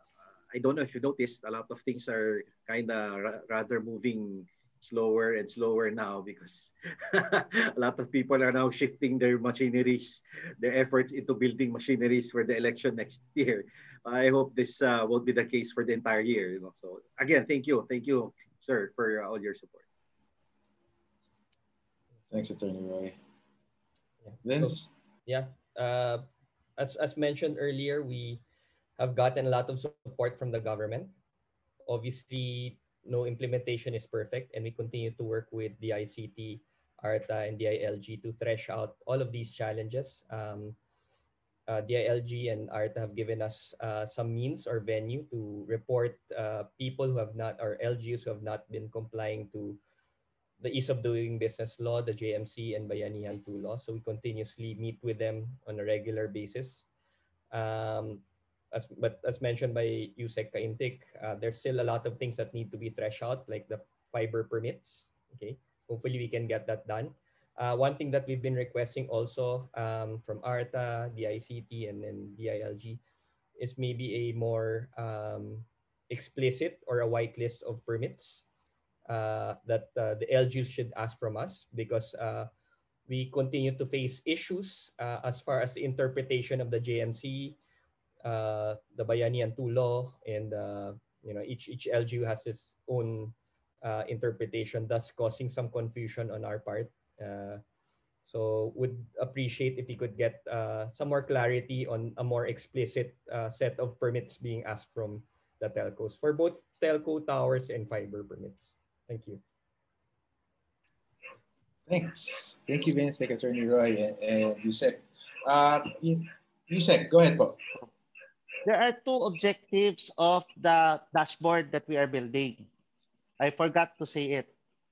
I don't know if you noticed, a lot of things are kind of ra- rather moving slower and slower now because a lot of people are now shifting their machineries, their efforts into building machineries for the election next year. I hope this uh, will be the case for the entire year. You know, so again, thank you, thank you, sir, for all your support. Thanks, Attorney Roy. Yeah. Vince? So, yeah. Uh, as, as mentioned earlier, we have gotten a lot of support from the government. Obviously, no implementation is perfect, and we continue to work with the ICT, ARTA, and DILG to thresh out all of these challenges. Um, uh, DILG and ARTA have given us uh, some means or venue to report uh, people who have not, or LGUs who have not been complying to the ease of doing business law, the JMC, and Bayanihan 2 law. So we continuously meet with them on a regular basis. Um, as but as mentioned by Yusek Caintic, uh, there's still a lot of things that need to be threshed out, like the fiber permits. Okay, hopefully we can get that done. Uh, one thing that we've been requesting also um, from ARTA, DICT, and then DILG is maybe a more um, explicit or a white list of permits uh, that uh, the LGUs should ask from us because uh, we continue to face issues uh, as far as the interpretation of the JMC, uh, the Bayanihan 2 law, and uh, you know each each LGU has its own uh, interpretation, thus causing some confusion on our part. Uh, so would appreciate if we could get uh, some more clarity on a more explicit uh, set of permits being asked from the telcos for both telco towers and fiber permits. Thank you. Thanks. Thank you, Vince. You, Attorney Roy and, and Yusek. Uh, Yusek, go ahead, Bob. There are two objectives of the dashboard that we are building. I forgot to say it.